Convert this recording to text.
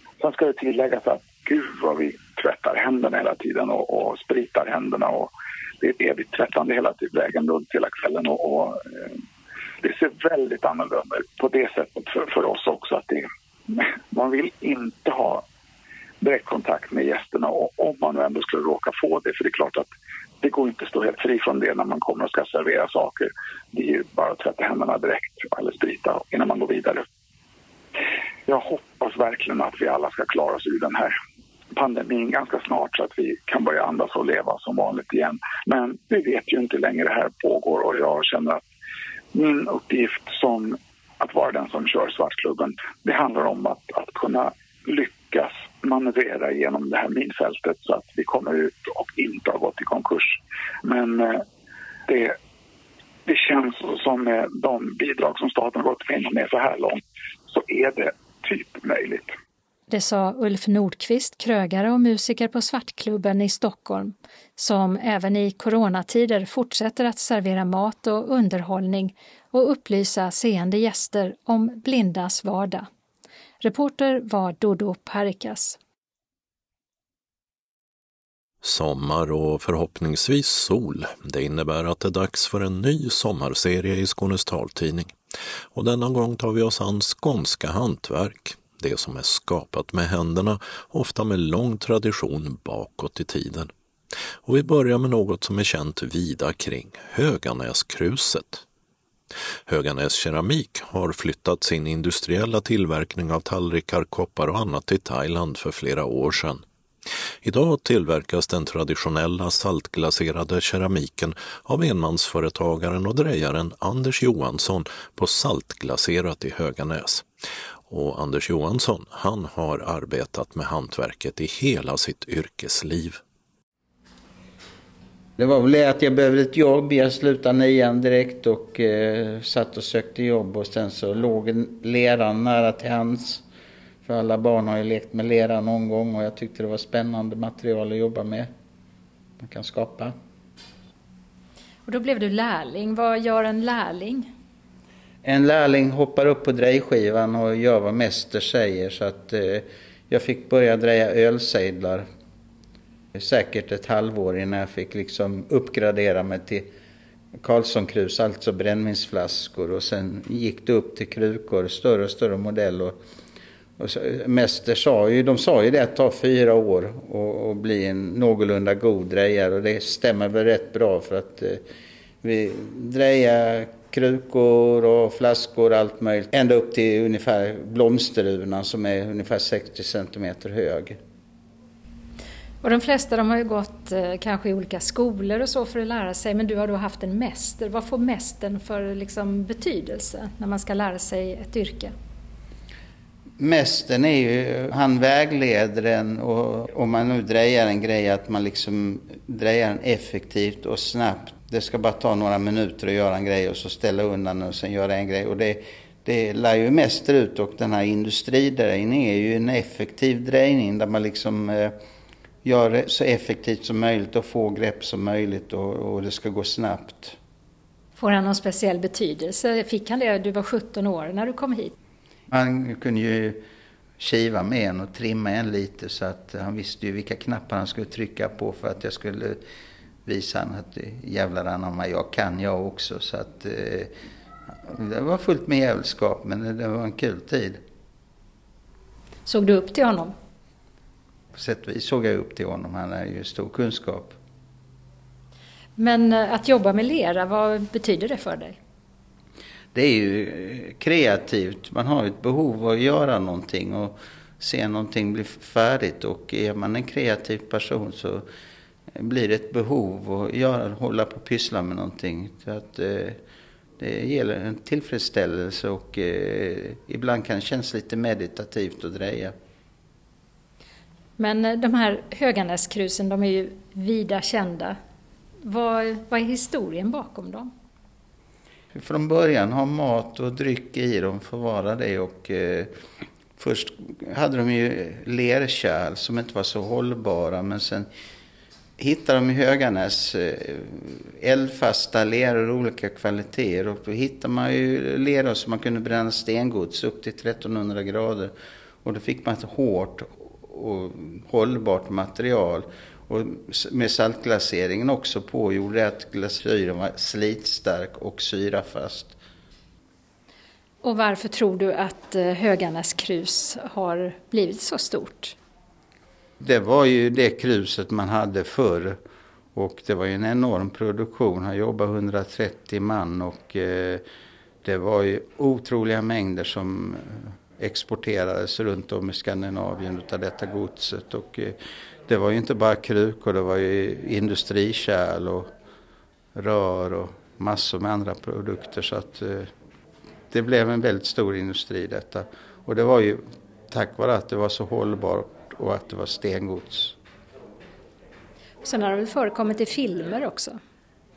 Sen ska det tilläggas att gud vad vi tvättar händerna hela tiden och, och spritar händerna och det är ett evigt tvättande hela tiden, vägen runt hela kvällen och, och eh, det ser väldigt annorlunda ut på det sättet för, för oss också att det, man vill inte ha direktkontakt med gästerna och om man nu ändå skulle råka få det, för det är klart att det går inte att stå helt fri från det när man kommer och ska servera saker. Det är ju bara att tvätta händerna direkt eller sprita innan man går vidare. Jag hoppas verkligen att vi alla ska klara oss ur den här pandemin ganska snart så att vi kan börja andas och leva som vanligt igen. Men vi vet ju inte hur länge det här pågår och jag känner att min uppgift som att vara den som kör Svartklubben, det handlar om att, att kunna lyckas manövrera genom det här minfältet så att vi kommer ut och inte har gått i konkurs. Men eh, det, det känns som med de bidrag som staten har gått in med så här långt så är det typ möjligt. Det sa Ulf Nordqvist, krögare och musiker på Svartklubben i Stockholm, som även i coronatider fortsätter att servera mat och underhållning och upplysa seende gäster om blindas vardag. Reporter var Dodo Parikas. Sommar och förhoppningsvis sol. Det innebär att det är dags för en ny sommarserie i Skånes taltidning. Och denna gång tar vi oss an skånska hantverk. Det som är skapat med händerna, ofta med lång tradition bakåt i tiden. Och vi börjar med något som är känt vida kring, Höganäskruset. Höganäs Keramik har flyttat sin industriella tillverkning av tallrikar, koppar och annat till Thailand för flera år sedan. Idag tillverkas den traditionella saltglaserade keramiken av enmansföretagaren och drejaren Anders Johansson på Saltglaserat i Höganäs. Och Anders Johansson, han har arbetat med hantverket i hela sitt yrkesliv. Det var väl det att jag behövde ett jobb. Jag slutade nian direkt och eh, satt och sökte jobb och sen så låg leran nära till hands. För alla barn har ju lekt med lera någon gång och jag tyckte det var spännande material att jobba med. Man kan skapa. Och då blev du lärling. Vad gör en lärling? En lärling hoppar upp på drejskivan och gör vad mäster säger så att eh, jag fick börja dreja ölsejdlar. Säkert ett halvår innan jag fick liksom uppgradera mig till Karlssonkrus, alltså brännvinsflaskor och sen gick det upp till krukor, större och större modell. Och, och så, mäster sa ju, de sa ju det att ta fyra år och, och bli en någorlunda god drejare och det stämmer väl rätt bra för att eh, vi drejar krukor och flaskor och allt möjligt. Ända upp till ungefär blomsterurnan som är ungefär 60 centimeter hög. Och de flesta de har ju gått eh, kanske i olika skolor och så för att lära sig, men du har då haft en mäster. Vad får mästern för liksom, betydelse när man ska lära sig ett yrke? Mästern är ju, han vägleder en och om man nu drejar en grej att man liksom drejar den effektivt och snabbt. Det ska bara ta några minuter att göra en grej och så ställa undan och sen göra en grej. Och det, det lär ju mäster ut och den här industridrejningen är ju en effektiv drejning där man liksom eh, gör det så effektivt som möjligt och få grepp som möjligt och, och det ska gå snabbt. Får han någon speciell betydelse? Fick han det? Du var 17 år när du kom hit. Han kunde ju kiva med en och trimma en lite så att han visste ju vilka knappar han skulle trycka på för att jag skulle visa han att jävlar anamma, jag kan jag också. Så att eh, det var fullt med jävelskap men det var en kul tid. Såg du upp till honom? På sätt och vis såg jag upp till honom. Han har ju stor kunskap. Men eh, att jobba med lera, vad betyder det för dig? Det är ju kreativt. Man har ett behov av att göra någonting och se någonting bli färdigt. Och är man en kreativ person så blir det ett behov att göra, hålla på och pyssla med någonting. Så att, eh, det ger en tillfredsställelse och eh, ibland kan det kännas lite meditativt att dreja. Men eh, de här Höganäskrusen, de är ju vida kända. Vad, vad är historien bakom dem? Från början har mat och dryck i dem förvarade och eh, först hade de ju lerkärl som inte var så hållbara men sen hittade de i Höganäs eh, eldfasta leror av olika kvaliteter och då hittade man ju leror som man kunde bränna stengods upp till 1300 grader och då fick man ett hårt och hållbart material. Och med saltglaseringen också på gjorde att glasyren var slitstark och syrafast. Och varför tror du att eh, Höganäs krus har blivit så stort? Det var ju det kruset man hade förr. Och det var ju en enorm produktion. Han jobbade 130 man och eh, det var ju otroliga mängder som exporterades runt om i Skandinavien utav detta godset. Och eh, det var ju inte bara krukor, det var ju industrikärl och rör och massor med andra produkter. Så att eh, det blev en väldigt stor industri detta. Och det var ju tack vare att det var så hållbart och att det var stengods. Sen har det väl förekommit i filmer också?